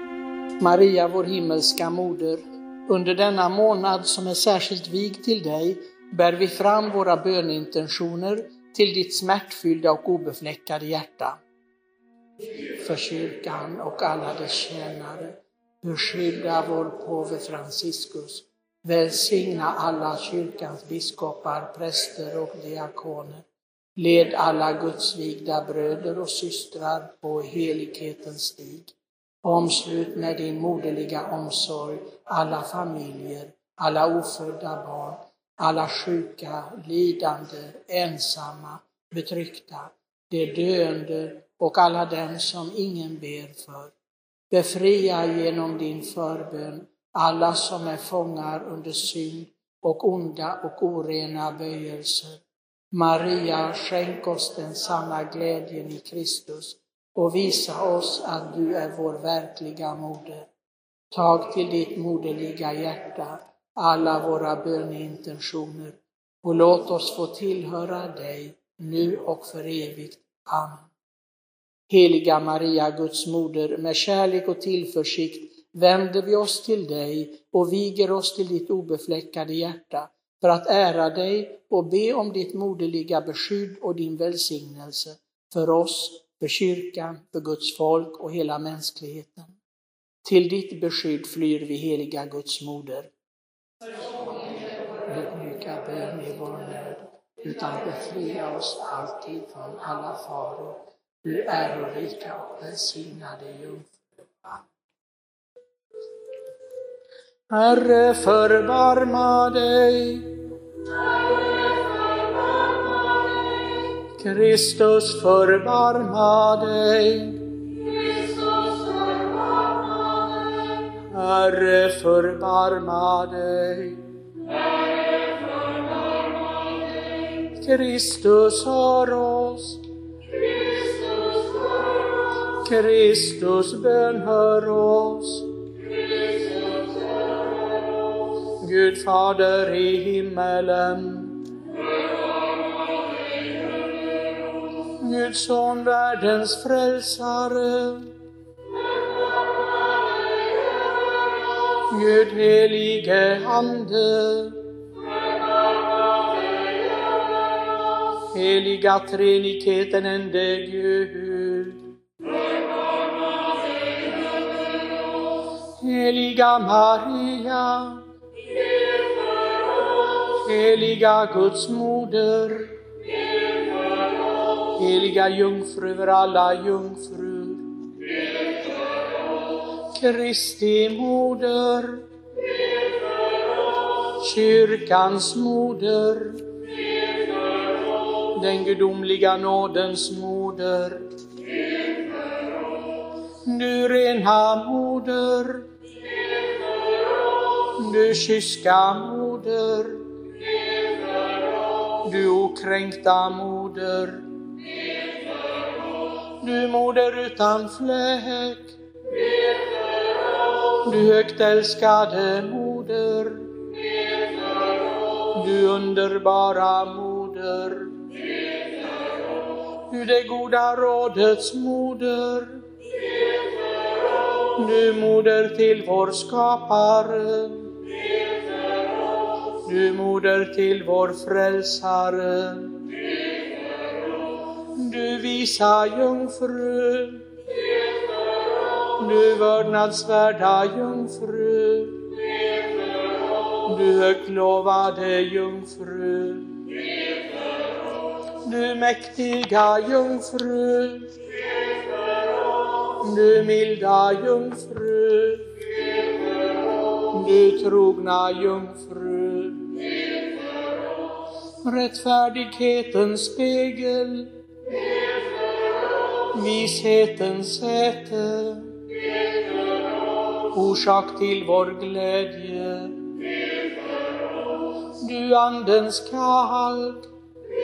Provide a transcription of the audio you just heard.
Maria, vår himmelska moder, under denna månad som är särskilt vigd till dig bär vi fram våra bönintentioner till ditt smärtfyllda och obefläckade hjärta. För kyrkan och alla dess tjänare, beskydda vår påve Franciscus, välsigna alla kyrkans biskopar, präster och diakoner. Led alla Guds vigda bröder och systrar på helighetens stig. Omslut med din moderliga omsorg alla familjer, alla ofödda barn, alla sjuka, lidande, ensamma, betryckta, de döende och alla dem som ingen ber för. Befria genom din förbön alla som är fångar under synd och onda och orena böjelser. Maria, skänk oss den sanna glädjen i Kristus och visa oss att du är vår verkliga moder. Tag till ditt moderliga hjärta alla våra böneintentioner och låt oss få tillhöra dig nu och för evigt. Amen. Heliga Maria, Guds moder, med kärlek och tillförsikt vänder vi oss till dig och viger oss till ditt obefläckade hjärta för att ära dig och be om ditt moderliga beskydd och din välsignelse för oss, för kyrkan, för Guds folk och hela mänskligheten. Till ditt beskydd flyr vi, heliga Guds moder. Ödmjuka bön i vår nöd, utan befria oss alltid från alla faror. Du ärorika och välsignade jungfru. Herre, förbarma dig. Kristus, förbarma dig. Herre, förbarma dig. Kristus, hör oss. Kristus, bönhör oss. Gud Fader i himmelen. Guds son, världens frälsare. Gud helige Ande. Heliga treenigheten ende Gud. Heliga Maria. Heliga Guds moder. Heliga jungfru över alla jungfrur. Kristi moder. Kyrkans moder. Den gudomliga nådens moder. Du rena moder. Du kyska moder. Du okränkta moder. Du moder utan fläck. Du högt älskade moder. Du underbara moder. Du det goda rådets moder. Du moder till vår skapare. Du moder till vår frälsare. Du visa jungfru. Du vördnadsvärda jungfru. Du högtlovade jungfru. Du mäktiga jungfru. Du milda jungfru. Du trogna jungfru. Rättfärdighetens spegel. Vishetens säte. Orsak till vår glädje. Du andens kalk.